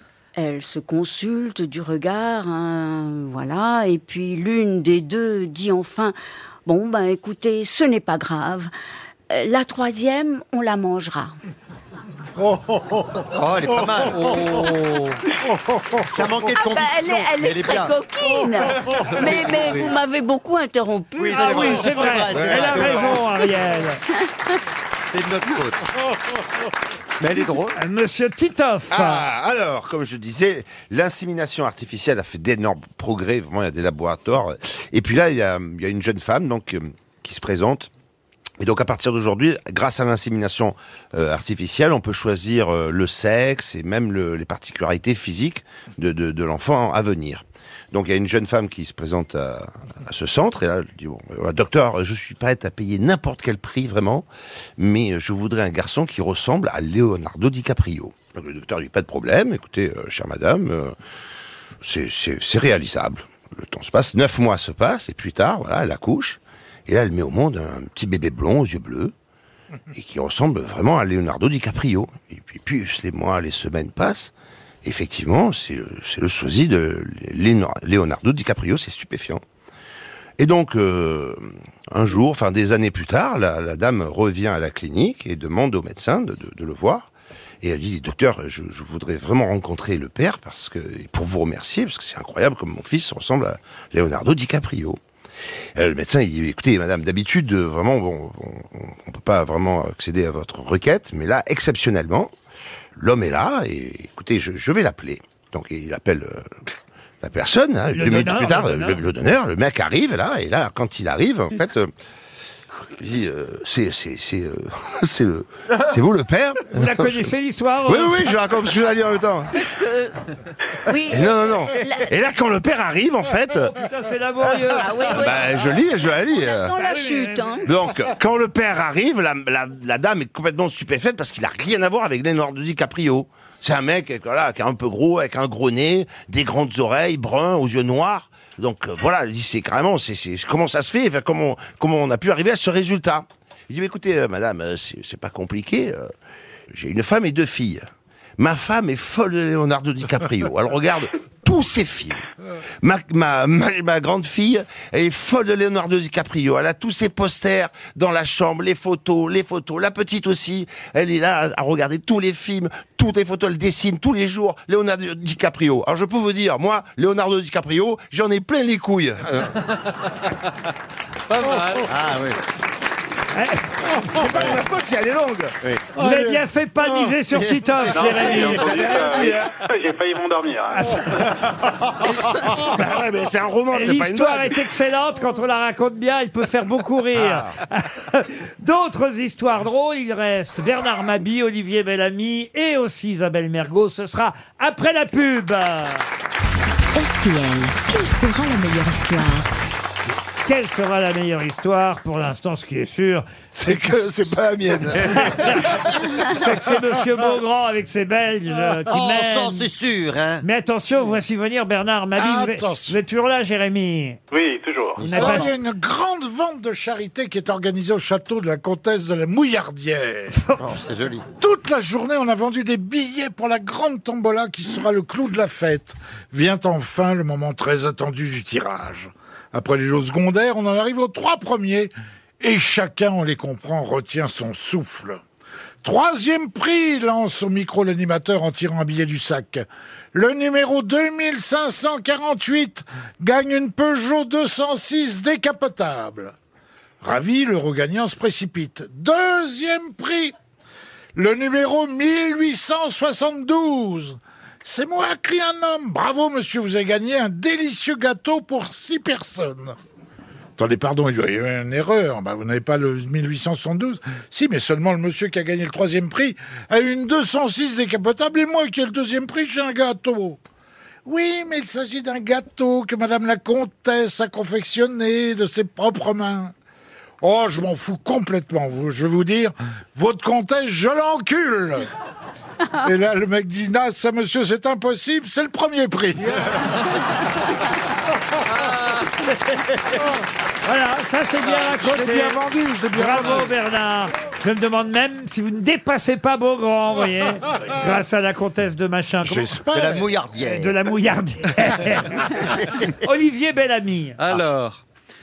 Elles se consultent du regard, hein, voilà, et puis l'une des deux dit enfin Bon, ben écoutez, ce n'est pas grave. Euh, La troisième, on la mangera. Oh, elle est pas mal. Ça manquait de Ah, bah, conviction. elle est, elle mais est elle est très bien. coquine. Mais, mais vous m'avez beaucoup interrompu. Oui, hein. c'est Ah vrai, c'est vrai, c'est vrai, Elle a c'est vrai. raison, Ariel. C'est de notre faute. Mais elle est drôle. Euh, Monsieur Titoff. Ah, alors, comme je disais, l'insémination artificielle a fait d'énormes progrès. Vraiment, il y a des laboratoires. Et puis là, il y a, il y a une jeune femme donc, euh, qui se présente. Et donc, à partir d'aujourd'hui, grâce à l'insémination euh, artificielle, on peut choisir euh, le sexe et même le- les particularités physiques de, de- de l'enfant à venir. Donc, il y a une jeune femme qui se présente à, à ce centre. Et là, elle dit, bon, voilà, docteur, je suis prête à payer n'importe quel prix, vraiment, mais euh, je voudrais un garçon qui ressemble à Leonardo DiCaprio. Donc, le docteur dit, pas de problème, écoutez, euh, chère madame, euh, c'est- c'est c'est réalisable. Le temps se passe, neuf mois se passent, et plus tard, voilà, elle accouche, et là, elle met au monde un petit bébé blond aux yeux bleus, et qui ressemble vraiment à Leonardo DiCaprio. Et puis, plus les mois, les semaines passent, effectivement, c'est le- c'est le sosie de Léno- Leonardo DiCaprio, c'est stupéfiant. Et donc, euh, un jour, enfin des années plus tard, la, la dame revient à la clinique et demande au médecin de, de- de le voir. Et elle dit, docteur, je, je voudrais vraiment rencontrer le père parce que, et pour vous remercier, parce que c'est incroyable comme mon fils ressemble à Leonardo DiCaprio. Et le médecin, il dit, écoutez, madame, d'habitude, euh, vraiment, bon, on ne peut pas vraiment accéder à votre requête, mais là, exceptionnellement, l'homme est là, et écoutez, je, je vais l'appeler. Donc, il appelle euh, la personne, hein, Le deux minutes donneur, plus tard, le le, donneur. le donneur, le mec arrive, là, et là, quand il arrive, en fait, euh, il dit, euh, c'est, c'est, c'est, euh, c'est le, c'est vous le père Vous la connaissez l'histoire Oui, euh oui, oui, je raconte ce que j'allais dire en même temps. Parce que. Oui. Et non, non, non. La- Et là, quand le père arrive, en fait, euh, Putain, c'est laborieux. Ah oui, oui. bah, je lis, je la lis. euh. Dans la chute, hein. Donc, quand le père arrive, la, la- la dame est complètement stupéfaite parce qu'il a rien à voir avec Leonardo DiCaprio. C'est un mec euh, voilà, qui est un peu gros, avec un gros nez, des grandes oreilles, brun, aux yeux noirs. Donc euh, voilà, il dit c'est carrément, c'est, c'est- comment ça se fait, Enfin, comment, comment on a pu arriver à ce résultat Il dit Mais écoutez, euh, madame, euh, c'est, c'est pas compliqué. euh, j'ai une femme et deux filles. Ma femme est folle de Leonardo DiCaprio. Elle regarde tous ses films. Ma, ma, ma, ma grande fille, elle est folle de Leonardo DiCaprio. Elle a tous ses posters dans la chambre, les photos, les photos. La petite aussi, elle est là à, à regarder tous les films, toutes les photos. Elle dessine tous les jours Leonardo DiCaprio. Alors je peux vous dire, moi, Leonardo DiCaprio, j'en ai plein les couilles. Euh, Pas mal. Ah oui. C'est pas de ma faute si elle est longue. Vous avez bien fait de pas miser sur Titoff, Non, j'ai Jérémy. entendu euh, ça. J'ai failli m'endormir. hein. Ah, Bah ouais, mais c'est un roman, Et c'est pas une L'histoire blague. est excellente quand on la raconte bien, il peut faire beaucoup rire. Ah. D'autres histoires drôles, il reste Bernard Mabi, Olivier Bellamy et aussi Isabelle Mergot. Ce sera après la pub. RTL, quelle sera la meilleure histoire Quelle sera la meilleure histoire Pour l'instant, ce qui est sûr, c'est que c'est pas la mienne. c'est que c'est Monsieur Beaugrand avec ses Belges euh, qui Oh, mènent. ça, c'est sûr, hein. Mais attention, voici venir Bernard Mabi. Ah Vous êtes- Vous, êtes toujours là, Jérémy Oui, toujours. Il n'a Alors, pas- il y a une grande vente de charité qui est organisée au château de la comtesse de la Mouillardière. Oh, C'est joli. Toute la journée, on a vendu des billets pour la grande tombola qui sera le clou de la fête. Vient enfin le moment très attendu du tirage. Après les lots secondaires, on en arrive aux trois premiers et chacun, on les comprend, retient son souffle. Troisième prix, lance au micro l'animateur en tirant un billet du sac. Le numéro 2548 gagne une Peugeot 206 décapotable. Ravi, le gagnant se précipite. Deuxième prix, le numéro 1872. C'est moi, crie un homme. Bravo, monsieur, vous avez gagné un délicieux gâteau pour six personnes. Attendez, pardon, il y a eu une erreur. Bah, vous n'avez pas le 1872. Si, mais seulement le monsieur qui a gagné le troisième prix a eu une 206 décapotable et moi qui ai le deuxième prix, j'ai un gâteau. Oui, mais il s'agit d'un gâteau que madame la comtesse a confectionné de ses propres mains. Oh, je m'en fous complètement. vous- Je vais vous dire, votre comtesse, je l'encule. Ah. Et là, le mec dit, non, ça, monsieur, c'est impossible, c'est le premier prix. Voilà, ça c'est bien raconté. l'ai bien vendu, Ah, je l'ai bien Bravo vendu. Bernard. Je me demande même si vous ne dépassez pas Beaugrand, vous voyez, grâce à la comtesse de machin. Comment- J'espère. De la mouillardière. De la mouillardière. Olivier Bellamy. Alors,